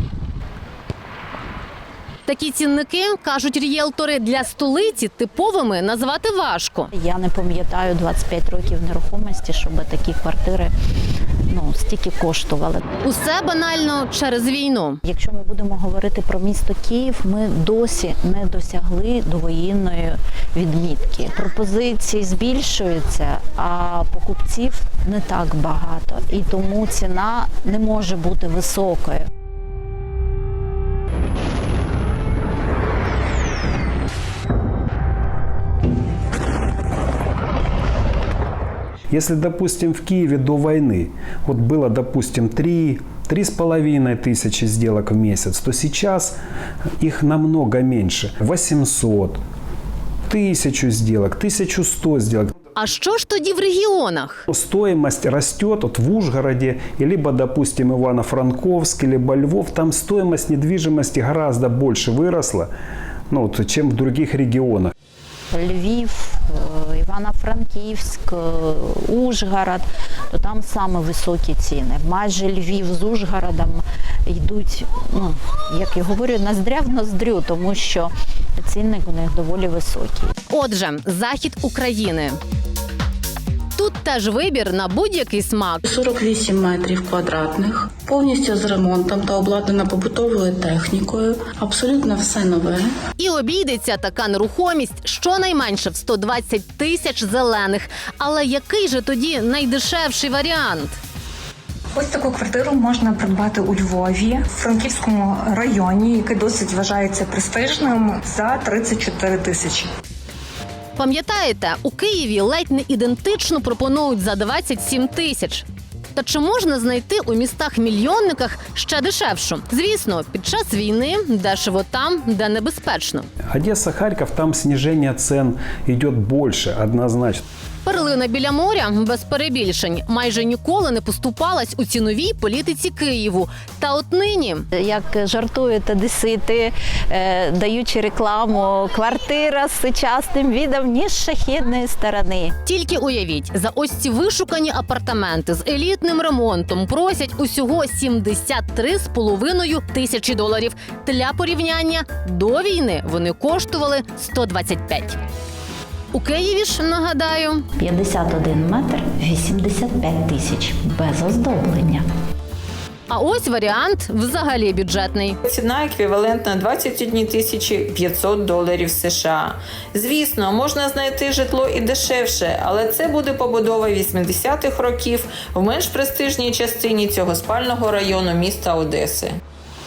Такі цінники, кажуть рієлтори, для столиці типовими назвати важко. Я не пам'ятаю 25 років нерухомості, щоб такі квартири ну, стільки коштували. Усе банально через війну. Якщо ми будемо говорити про місто Київ, ми досі не досягли довоєнної відмітки. Пропозиції збільшуються, а покупців не так багато, і тому ціна не може бути високою. Если, допустим, в Киеве до войны вот было, допустим, 3 три с половиной тысячи сделок в месяц, то сейчас их намного меньше. 800, тысячу сделок, 1100 сделок. А что ж тоді в регионах? Стоимость растет вот в Ужгороде, либо, допустим, Ивано-Франковске, либо Львов. Там стоимость недвижимости гораздо больше выросла, ну, вот, чем в других регионах. Львив, Івано-Франківськ, е, Ужгород, то там саме високі ціни. Майже Львів з Ужгородом йдуть, ну, як я говорю, ноздря в ноздрю, тому що ціни у них доволі високі. Отже, захід України. Теж вибір на будь-який смак. 48 метрів квадратних, повністю з ремонтом та обладнана побутовою технікою. Абсолютно все нове. І обійдеться така нерухомість щонайменше в 120 тисяч зелених. Але який же тоді найдешевший варіант? Ось таку квартиру можна придбати у Львові, в Франківському районі, який досить вважається престижним, за 34 тисячі. Пам'ятаєте, у Києві ледь не ідентично пропонують за 27 тисяч. Та чи можна знайти у містах-мільйонниках ще дешевшу? Звісно, під час війни дешево там, де небезпечно. Одеса, Харків, там зниження цен йде більше, однозначно. Перлина біля моря без перебільшень майже ніколи не поступалась у ціновій політиці Києву. Та от нині Як жартують одесити, е, даючи рекламу, квартира з сучасним відом ніж з шахідної сторони. тільки уявіть, за ось ці вишукані апартаменти з елітним ремонтом просять усього 73,5 тисячі доларів. Для порівняння до війни вони коштували 125. У Києві ж нагадаю, 51 метр 85 тисяч без оздоблення. а ось варіант взагалі бюджетний. Ціна еквівалентна 21 тисячі 500 доларів США. Звісно, можна знайти житло і дешевше, але це буде побудова 80-х років в менш престижній частині цього спального району міста Одеси.